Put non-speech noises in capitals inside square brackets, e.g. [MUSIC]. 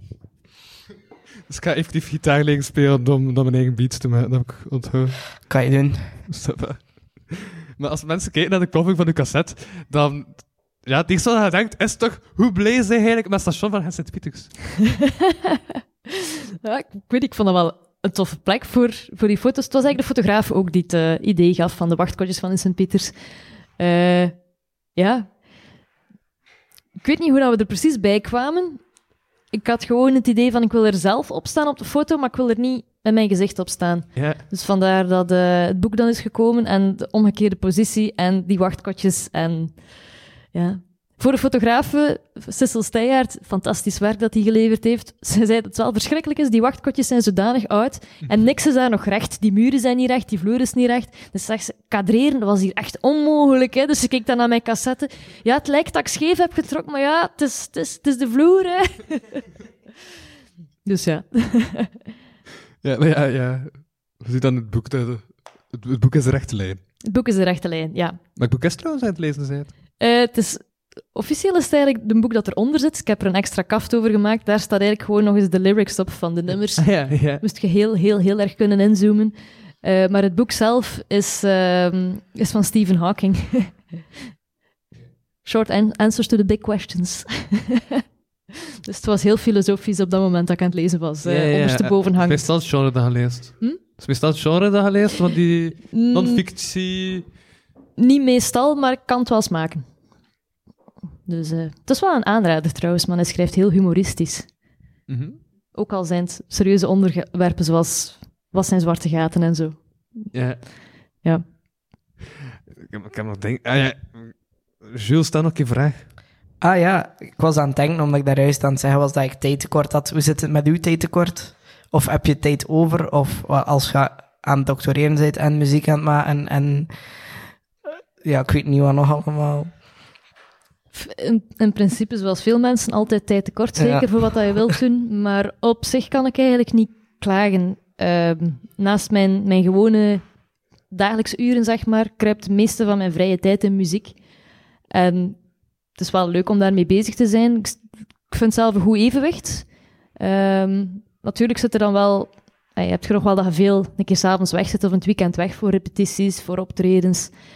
Dus ik ga effectief gitaar leren spelen om, om mijn eigen beats te maken. Dat heb ik onthouden. kan je doen. [LAUGHS] Maar als mensen kijken naar de cover van de cassette, dan... Ja, het eerste je is toch... Hoe blij zijn eigenlijk met station van Sint-Pieters? [LAUGHS] Ik weet, ik vond dat wel een toffe plek voor, voor die foto's. Het was eigenlijk de fotograaf ook die het eh, idee gaf van de wachtkotjes van in Sint-Pieters. Eh, ja. Ik weet niet hoe dat we er precies bij kwamen. Ik had gewoon het idee van ik wil er zelf op staan op de foto, maar ik wil er niet met mijn gezicht op staan. Ja. Dus vandaar dat eh, het boek dan is gekomen en de omgekeerde positie en die wachtkotjes en ja. Voor de fotografe, Cecil Steijaert, fantastisch werk dat hij geleverd heeft. [LAUGHS] Ze zei dat het wel verschrikkelijk is, die wachtkotjes zijn zodanig oud en niks is daar nog recht. Die muren zijn niet recht, die vloer is niet recht. Dus zegt ze, kadreren, was hier echt onmogelijk. Hè? Dus ze keek dan naar mijn cassette. Ja, het lijkt dat ik scheef heb getrokken, maar ja, het is, het is, het is de vloer. Hè? [LAUGHS] dus ja. [LAUGHS] Ja, maar ja, ja. Je ziet dan het boek, het, het boek is de rechte lijn. Het boek is de rechte lijn, ja. Maar het boek is trouwens aan het lezen zijn. Eh, het is, officieel is het eigenlijk een boek dat eronder zit. Ik heb er een extra kaft over gemaakt. Daar staat eigenlijk gewoon nog eens de lyrics op van de nummers. [LAUGHS] ja, ja. Moest je heel, heel, heel erg kunnen inzoomen. Eh, maar het boek zelf is, ehm, is van Stephen Hawking. [LAUGHS] Short an- answers to the big questions. [LAUGHS] [LAUGHS] dus het was heel filosofisch op dat moment dat ik aan het lezen was. eh Ja, ja. ondersteboven Het is meestal het genre dat je leest. Hm? Het is meestal het genre dat je leest, want die Mm, non-fictie... niet meestal, maar ik kan het wel smaken. Dus eh, het is wel een aanrader trouwens, maar hij schrijft heel humoristisch. Mhm. Ook al zijn het serieuze onderwerpen zoals wat zijn zwarte gaten en zo. Ja. Ja. Ik heb, ik heb nog denk... Ah, ja. Jules, stel nog een vraag. Ah ja, ik was aan het denken, omdat ik daar juist aan het zeggen was dat ik tijdtekort had. Hoe zit het met uw tijdtekort? Of heb je tijd over? Of als je aan het doctoreren bent en muziek aan het maken en... eh, Ja, ik weet niet wat nog allemaal. In, in principe, zoals veel mensen, altijd tijd tekort, zeker Ja. voor wat dat je wilt doen. Maar op zich kan ik eigenlijk niet klagen. Ehm, naast mijn, mijn gewone dagelijkse uren, zeg maar, kruipt de meeste van mijn vrije tijd in muziek. En het is wel leuk om daarmee bezig te zijn. Ik, ik vind zelf een goed evenwicht. Ehm, natuurlijk zit er dan wel... eh, Je hebt genoeg wel dat je veel een keer s'avonds weg zit of het weekend weg voor repetities, voor optredens.